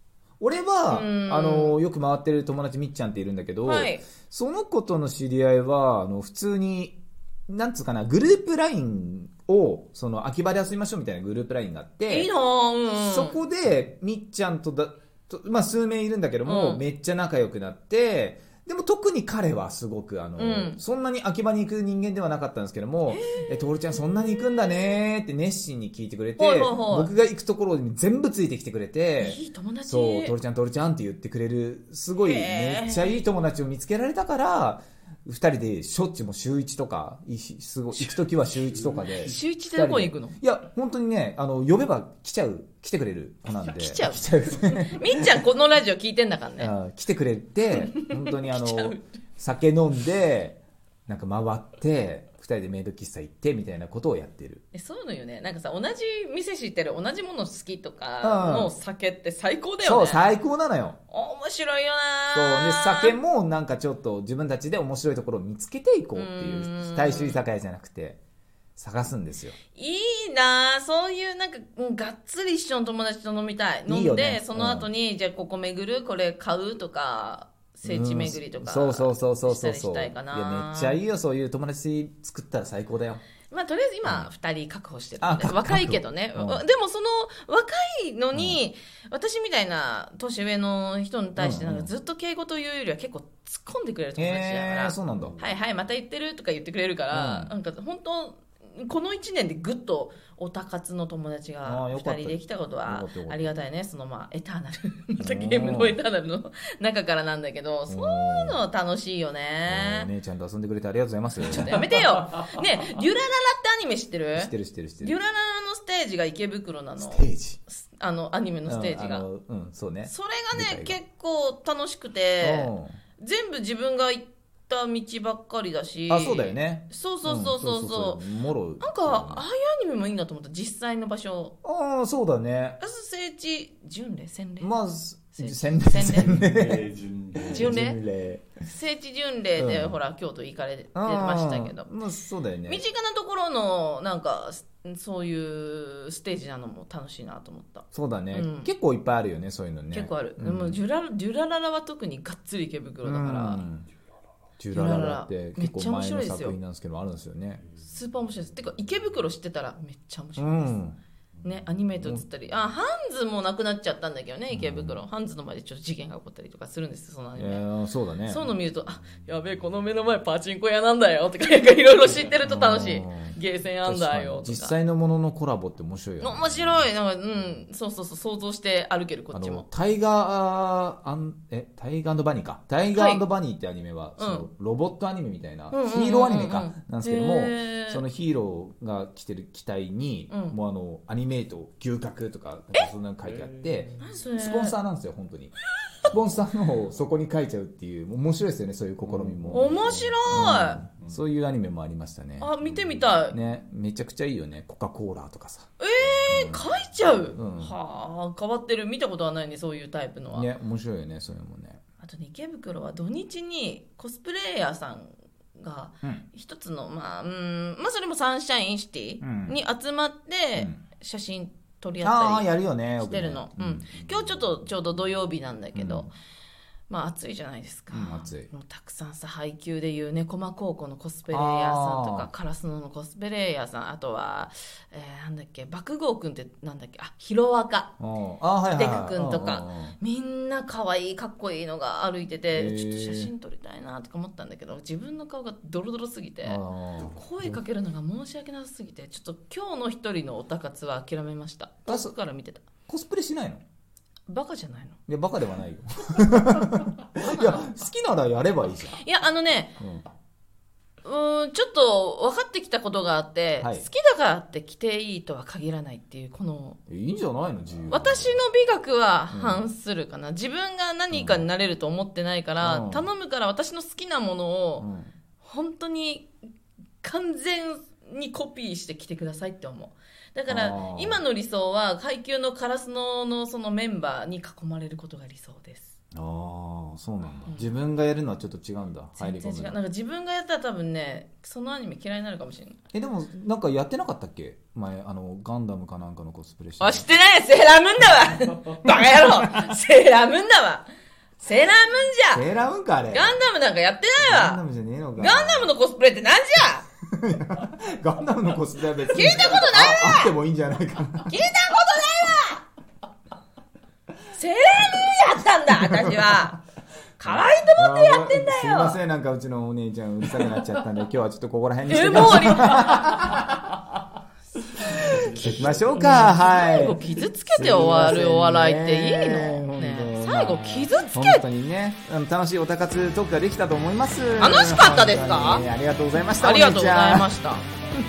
俺は、うんあのよく回ってる友達みっちゃんっているんだけど、はいその子との知り合いはあの普通になんつうかなグループ LINE をその秋葉で遊びましょうみたいなグループ LINE があっていいなぁ、うん。そこでみっちゃんとだと、まあ、数名いるんだけども、うんめっちゃ仲良くなってでも特に彼はすごくあの、うんそんなに秋葉に行く人間ではなかったんですけども「え徹ちゃんそんなに行くんだね」って熱心に聞いてくれてはいはいはい僕が行くところに全部ついてきてくれていい友達。そう、トルちゃん、トルちゃんって言ってくれる、すごい、へーめっちゃいい友達を見つけられたから、二人でしょっちゅうもう週一とか、いしすごい行くときは週一と かで。週一でどこに行くのいや、本当にね、あの、呼べば来ちゃう、来てくれる子なんで。 来ちゃう来ちゃう。みっちゃんこのラジオ聞いてんだからね。あ来て くれて、本当にあ来ちゃのう、酒飲んで、なんか回って、 2人でメイド喫茶行ってみたいなことをやってるえそういうのよねなんかさ同じ店知ってる同じもの好きとかの酒って最高だよね、そう最高なのよ面白いよそうなで酒もなんかちょっと自分たちで面白いところを見つけていこうっていううん大衆居酒屋じゃなくて探すんですよいいなあそういうなんかうんがっつり一緒の友達と飲みたい飲んいいでよねその後に、じゃあここ巡るこれ買うとか聖地巡りとか、うんそうそうそうそうそうしたりしたいかないやめっちゃいいよそういう友達作ったら最高だよまあとりあえず今2人確保してるあんで確保若いけどね、うんわでもその若いのに、私みたいな年上の人に対してなんうんかうんずっと敬語というよりは結構突っ込んでくれる友達だから、へえそうなんだはいはいまた言ってるとか言ってくれるから、うんなんか本当この1年でぐっとおたかつの友達あがーよ2かった人できたことよかはったよかったありがたいねそのまあエターナル またゲームのエターナルの中からなんだけどそういうの楽しいよおね姉ちゃんと遊んでくれてありがとうございます知ちょっとやめてよねえ「デュラララ」ってアニメ知ってるってる知ってる知ってデュるラララのステージが池袋なのステージあのアニメのステージが、うんあのうんそうねそれがね舞台が結構楽しくてうん全部自分が行った道ばっかりだしあそうだよねそうそうそうそうそう,、もろなんかああいうアニメもいいなと思った実際の場所ああそうだねあ聖地巡礼洗礼、まあすせ洗礼洗えー順順礼礼礼聖地巡礼で、うんほら京都行かれてあーましたけどまあそうだよね身近なところのなんかそういうステージなのも楽しいなと思ったそうだね、うん結構いっぱいあるよねそういうのね結構ある、うんでもジュラジュラララは特にがっつり池袋だから、うんジュラララっジュララてラ結構前めのっちゃ面白いですよ作品なんですけどあるんですよねスーパー面白いですてか池袋知ってたらめっちゃ面う白い、んねアニメート映ったりあハンズもなくなっちゃったんだけどね池袋、ハンズの前でちょっと事件が起こったりとかするんですよそのアえニメ、ー、そうだねそういうの見ると、あやべえ、この目の前パチンコ屋なんだよとか、 なんかいろいろ知ってると楽しいうん。ゲーセンあんだよ確かとにか。実際のもののコラボって面白いよね面白い。なんか、うん、そうそうそう、想像して歩ける、こあっちのも。タイガーアンえタイガーバニーかタイガーバニーってアニメは、そのロボットアニメみたいな、うんうんうんうんヒーローアニメかなんですけども、へーそのヒーローが着てる機体に、うんもうあのアニメート牛角とかなんかそんな の書いてあって何それスポンサーなんですよ本当にスポンサーのをそこに書いちゃうっていう面白いですよねそういう試みも、面白うんそういうアニメもありましたねい。あ、見てみたい。ねめちゃくちゃいいよねコカ・コーラとかさえー、書いちゃう。うんはあ、変わってる。見たことはないね、そういうタイプのは。ね面白いよねそういうのもねあとね、池袋は土日にコスプレイヤーさんがうん一つの、まあ、うん、まあそれもサンシャインシティに集まってうん写真撮り合ったり。ああーやるよねしてるの、僕うねん、今日ちょっとちょうど土曜日なんだけど、うんまあ暑いじゃないですか、うん暑いもうたくさんさ配給でいうね駒高校のコスプレイヤーさんとあかーカラスノのコスプレイヤーさんあとは、えーなんだっけ爆豪くんってなんだっけあヒロアカうんあはいはいはいデク君とかうんうんうんみんな可愛いかっこいいのが歩いてへてーちょっと写真撮りたいなとか思ったんだけど自分の顔がドロドロすぎてあ声かけるのが申し訳なさすぎてちょっと今日の一人のおたかつは諦めましたあ遠そくから見てたコスプレしないのバカじゃないのいやバカではない よいや好きならやればいいじいやあのねゃん、うんうーんちょっと分かってきたことがあって、はい好きだからって着ていいとは限らないっていうこのいいんじゃないの自由に私の美学は反するかな、自分が何かになれると思ってないから、うん頼むから私の好きなものうをん本当に完全にコピーして着てくださいって思うだかあらー今の理想は階級のカラスノのそのメンバーに囲まれることが理想ですああそうなんだ、うん自分がやるのはちょっと違うんだ入全り然込違うむなんのか自分がやったら多分ねそのアニメ嫌いになるかもしれないえでもなんかやってなかったっけ前あのガンダムかなんかのコスプレしてあ、知ってないセーラームーンだ わバカ野郎セーラームーンだわセーラームーンじゃセーラームーンかあれガンダムなんかやってガないンダわムじゃねえのかガンダムのコスプレってなんじガンダムのコスプレは別に聞いたことないわああってもいいんじゃないかなゃ聞いたことないわセーラームーンやったんだ私 は可愛いと思ってやってんだすいまよせんなんかうちのお姉ちゃんうるさくなっちゃったんで今日はちょっとここら辺にしてえ、くだもさうい行きましょうかはい最後傷つけて終わるお笑いっていいの、ねすえいません最後傷つ本けて当にね、あの楽しいおたかつトークができたと思います。楽しかったですか本当にありがとうございました。ありがとうございましした